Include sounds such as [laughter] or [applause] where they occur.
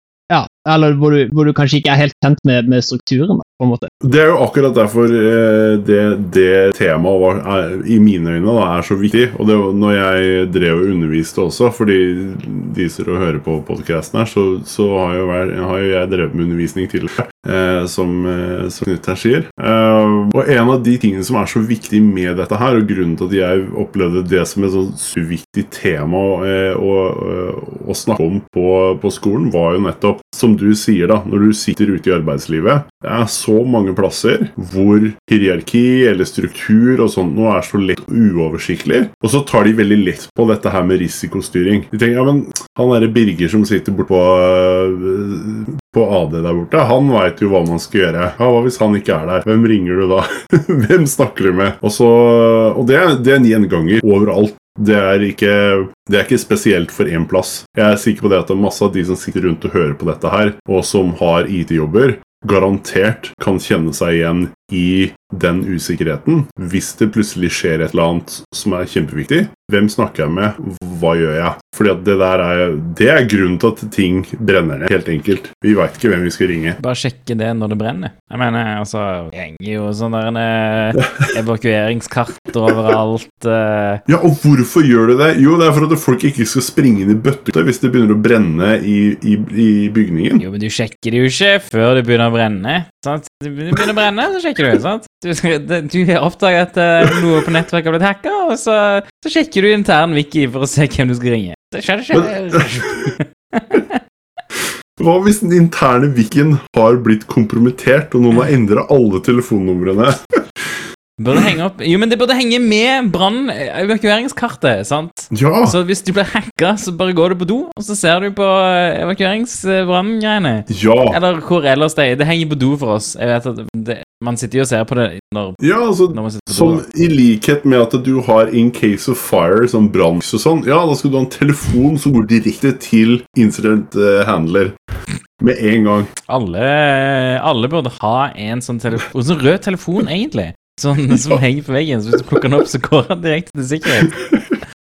Ja, eller hvor du, hvor du kanskje ikke er helt kjent med, med strukturen, på en måte. Det er jo akkurat derfor eh, det, det temaet var, er, i mine øyne da, er så viktig. Og det var når jeg drev og underviste også, fordi de som hører på podkasten her, så, så har, jo jo jeg drevet med undervisning tidligere, eh, som, som Knut her sier. Eh, og en av de tingene som er så viktig med dette her, og grunnen til at jeg opplevde det som et så viktig tema eh, å, å, å snakke om på, på skolen, var jo nettopp, som du sier da, når du sitter ute i arbeidslivet, det er så mange plasser hvor hierarki eller struktur og sånt nå er så lett uoversiktlig, og så tar de veldig lett på dette her med risikostyring. De tenker, ja, men han derre Birger som sitter borte på, AD der borte, han veit jo hva man skal gjøre. Ja, Hva hvis han ikke er der? Hvem ringer du da? [laughs] Hvem snakker du med? Og, så, og det, det er en gjenganger overalt. Det er, ikke, det er ikke spesielt for én plass. Jeg er sikker på det at det er masse av de som sitter rundt og hører på dette her, og som har IT-jobber, garantert kan kjenne seg igjen i den usikkerheten. Hvis det plutselig skjer et eller annet som er kjempeviktig, hvem snakker jeg med? Hva gjør jeg? Fordi at det der er, det er grunnen til at ting brenner ned, helt enkelt. Vi veit ikke hvem vi skal ringe. Bare sjekke det når det brenner. Jeg mener, altså Det henger jo sånne eh, evakueringskarter overalt. eh. Ja, og hvorfor gjør du det? Jo, det er for at folk ikke skal springe inn i bøtter hvis det begynner å brenne i, i, i bygningen. Jo, men du sjekker det jo ikke før det begynner å brenne. Sant? Det begynner å brenne, så sjekker du sant? Du, du oppdager at eh, noe på nettverket har blitt hacka, og så, så sjekker du intern wiki for å se hvem du skal ringe. Det skjer, skjer. [laughs] Hva hvis den interne wikien har blitt kompromittert, og noen har endra alle telefonnumrene? [laughs] Burde henge opp Jo, men det burde henge med brann... evakueringskartet, sant? Ja! Så hvis du blir hacka, så bare går du på do, og så ser du på eh, evakueringsbranngreiene. Ja! Eller hvor ellers det er. Det henger på do for oss. Jeg vet at det, Man sitter jo og ser på det når, Ja, altså når man sitter på Som do. i likhet med at du har in case of fire, sånn brann og sånn, ja, da skal du ha en telefon som går direkte til incident eh, handler med en gang. Alle, alle burde ha en sånn telefon Sånn rød telefon, egentlig. Sånn [laughs] som henger på veggen. Så hvis du plukker den opp, så går den direkte til sikkerhet. [laughs]